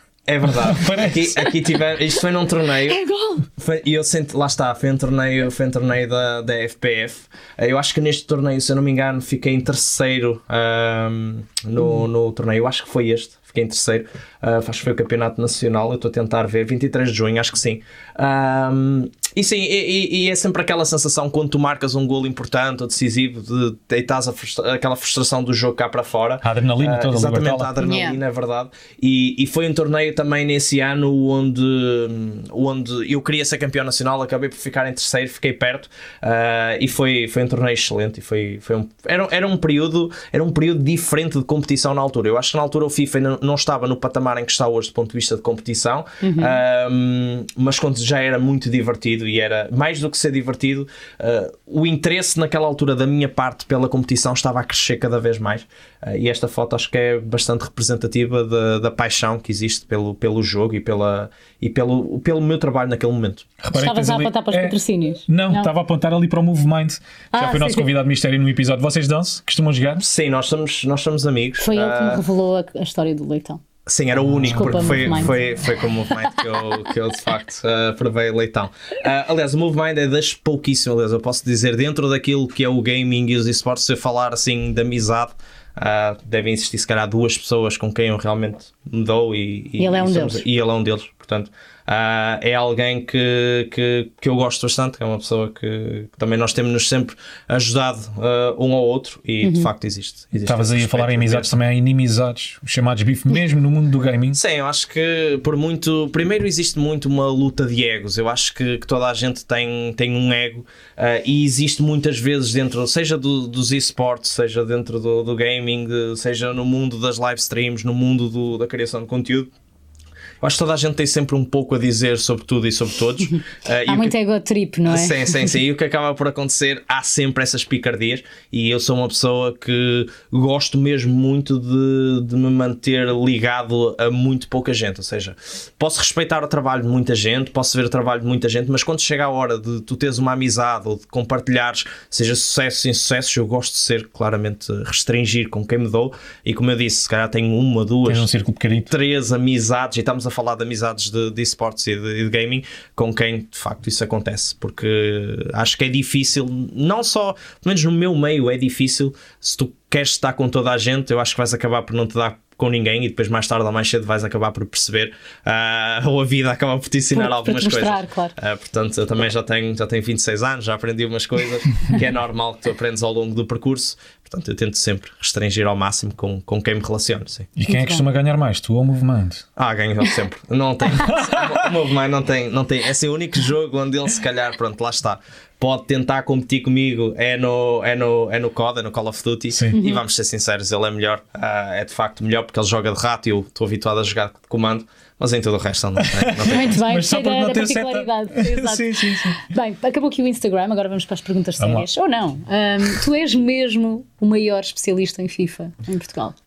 É verdade. Aqui, aqui tive, isto foi num torneio. É gol! E eu senti, lá está, foi um torneio, foi um torneio da, da FPF. Eu acho que neste torneio, se eu não me engano, fiquei em terceiro ahm, no, no torneio. Eu acho que foi este, fiquei em terceiro. Ah, acho que foi o campeonato nacional. Eu estou a tentar ver, 23 de junho, acho que sim. Ahm, e sim, e, e- e é sempre aquela sensação quando tu marcas um golo importante ou decisivo de deitares a frustra- aquela frustração do jogo cá para fora. A adrenalina Ah, toda, Exatamente, libertá-la. a adrenalina, Yeah. é verdade. E, e foi um torneio também nesse ano onde, onde eu queria ser campeão nacional, acabei por ficar em terceiro, fiquei perto ah, e foi, foi um torneio excelente. E foi, foi um, era, era, um período, era um período diferente de competição na altura. Eu acho que na altura o FIFA não, não estava no patamar em que está hoje do ponto de vista de competição, ah, mas quando já era muito divertido e era mais do que ser divertido, ah, o interesse naquela altura da minha parte pela competição estava a crescer cada vez mais. Ah, e esta foto acho que é bastante representativa da, da paixão que existe pelo, pelo jogo e, pela, e pelo, pelo meu trabalho naquele momento. Reparei que Estavas a ali- apontar para os É, patrocínios? Não, Não. estava a apontar ali para o Move Mind, que já Ah, foi nosso sim. convidado de mistério no episódio. Vocês dão-se? Costumam jogar? Sim, nós somos, nós somos amigos. Foi ele que me Ah, revelou a, a história do leitão. Sim, era o único, Desculpa, porque foi, foi, foi com o Movemind que eu, que eu de facto uh, provei leitão. Ah, aliás, o Movemind é das pouquíssimas, aliás, eu posso dizer, dentro daquilo que é o gaming e os esportes, se eu falar assim de amizade, ah, devem existir se calhar duas pessoas com quem eu realmente me dou e, E ele é um somos- deles. E ele é um deles, portanto. Ah, é alguém que, que, que eu gosto bastante, é uma pessoa que, que também nós temos-nos sempre ajudado ah, um ao outro e Uhum. de facto existe. existe Estavas aí a falar em amizades, também há inimizades, os chamados bife, mesmo no mundo do gaming. Sim, eu acho que por muito. Primeiro existe muito uma luta de egos. Eu acho que, que toda a gente tem, tem um ego ah, e existe muitas vezes dentro, seja do- dos esportes, seja dentro do, do gaming, de- seja no mundo das live streams, no mundo do- da criação de conteúdo. Eu acho que toda a gente tem sempre um pouco a dizer sobre tudo e sobre todos. Uh, Há muito que- ego trip, não é? Sim, sim, sim. E o que acaba por acontecer, há sempre essas picardias. E eu sou uma pessoa que gosto mesmo muito de, de me manter ligado a muito pouca gente. Ou seja, posso respeitar o trabalho de muita gente, posso ver o trabalho de muita gente, mas quando chega a hora de tu teres uma amizade ou de compartilhares, seja sucessos e insucessos, eu gosto de ser claramente restringir com quem me dou. E como eu disse, se calhar tenho uma, duas, um três amizades, e estamos a falar de amizades de, de esportes e de, de gaming, com quem de facto isso acontece, porque acho que é difícil, não só, pelo menos no meu meio, é difícil, se tu queres estar com toda a gente, eu acho que vais acabar por não te dar com ninguém e depois mais tarde ou mais cedo vais acabar por perceber ah, ou a vida acaba por te ensinar Por- algumas te mostrar, coisas. claro. Ah, portanto, eu também já tenho, já tenho 26 anos, já aprendi umas coisas que é normal que tu aprendes ao longo do percurso. Portanto, eu tento sempre restringir ao máximo com, com quem me relaciono. Sim. E quem é que costuma ganhar mais? Tu ou o movimento? Ah, ganho sempre. Não tem. o mãe não tem, não tem. Esse é o único jogo onde ele, se calhar, pronto, lá está. Pode tentar competir comigo é no, é no, é no COD, é no Call of Duty. Sim. E vamos ser sinceros, ele é melhor. Ah, é de facto melhor porque ele joga de rato e eu estou habituado a jogar de comando. Mas em todo o resto não tem. Não tem. Muito bem, Mas só para da, não ter particularidade. Exato. sim, sim, sim. Bem, acabou aqui o Instagram, agora vamos para as perguntas sérias. Ou não? Ahm, tu és mesmo o maior especialista em FIFA em Portugal.